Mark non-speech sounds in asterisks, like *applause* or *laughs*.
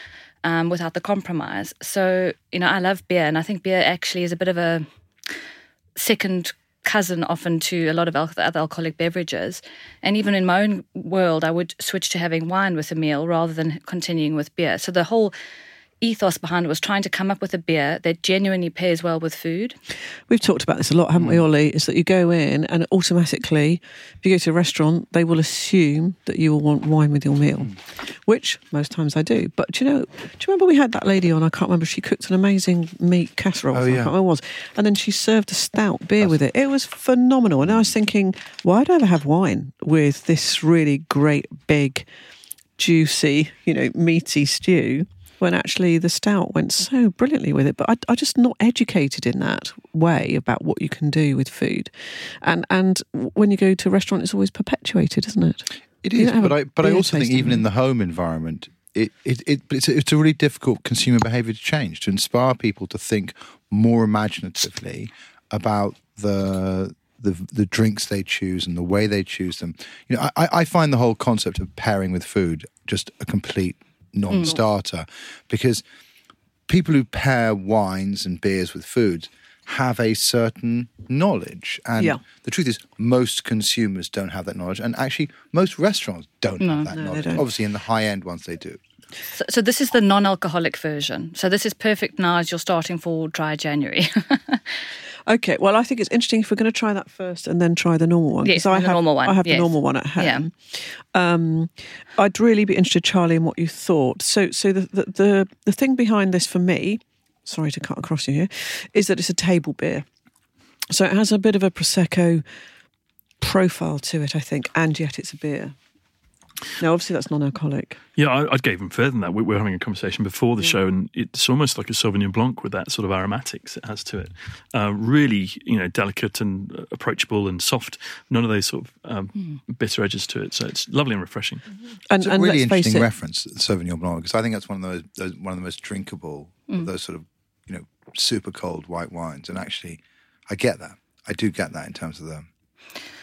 Um, without the compromise. So, you know, I love beer, and I think beer actually is a bit of a second cousin often to a lot of al- other alcoholic beverages. And even in my own world, I would switch to having wine with a meal rather than continuing with beer. So the whole ethos behind it was trying to come up with a beer that genuinely pairs well with food. We've talked about this a lot, haven't we, Ollie? Is that you go in and automatically, if you go to a restaurant, they will assume that you will want wine with your meal, which most times I do. But do you know, do you remember we had that lady on? I can't remember. She cooked an amazing meat casserole. I yeah. can't remember what it was. And then she served a stout beer with it. It was phenomenal. And I was thinking, why do I ever have wine with this really great, big, juicy, you know, meaty stew when actually the stout went so brilliantly with it. But I, I just not educated in that way about what you can do with food. And and when you go to a restaurant, it's always perpetuated, isn't it? It You is, don't have but a I but I beer also think tasting even in the home environment, it it, it but it's a, it's a really difficult consumer behaviour to change to inspire people to think more imaginatively about the. The, the drinks they choose and the way they choose them. You know, I, I I find the whole concept of pairing with food just a complete Mm. non-starter because people who pair wines and beers with foods have a certain knowledge. And Yeah. the truth is, most consumers don't have that knowledge. And actually, most restaurants don't have that knowledge. don't. Obviously, in the high end ones, they do. So, so this is the non-alcoholic version. So this is perfect now as you're starting for dry January. *laughs* Okay, well, I think it's interesting if we're going to try that first and then try the normal one. Yes, 'cause I the have, normal one, I have the yes. normal one at home. Yeah. Um, I'd really be interested, Charlie, in what you thought. So, so the, the the the thing behind this for me, sorry to cut across you here, is that it's a table beer, so it has a bit of a prosecco profile to it, I think, and yet it's a beer. Now, obviously, that's non-alcoholic. Yeah, I, I'd go even further than that. We, we were having a conversation before the show, and it's almost like a Sauvignon Blanc with that sort of aromatics it has to it. Uh, really, you know, delicate and uh, approachable and soft. None of those sort of um, Hmm. bitter edges to it. So it's lovely and refreshing. And, It's a and really let's face interesting it, reference, Sauvignon Blanc, because I think that's one of those, those one of the most drinkable, Mm. of those sort of, you know, super cold white wines. And actually, I get that. I do get that in terms of the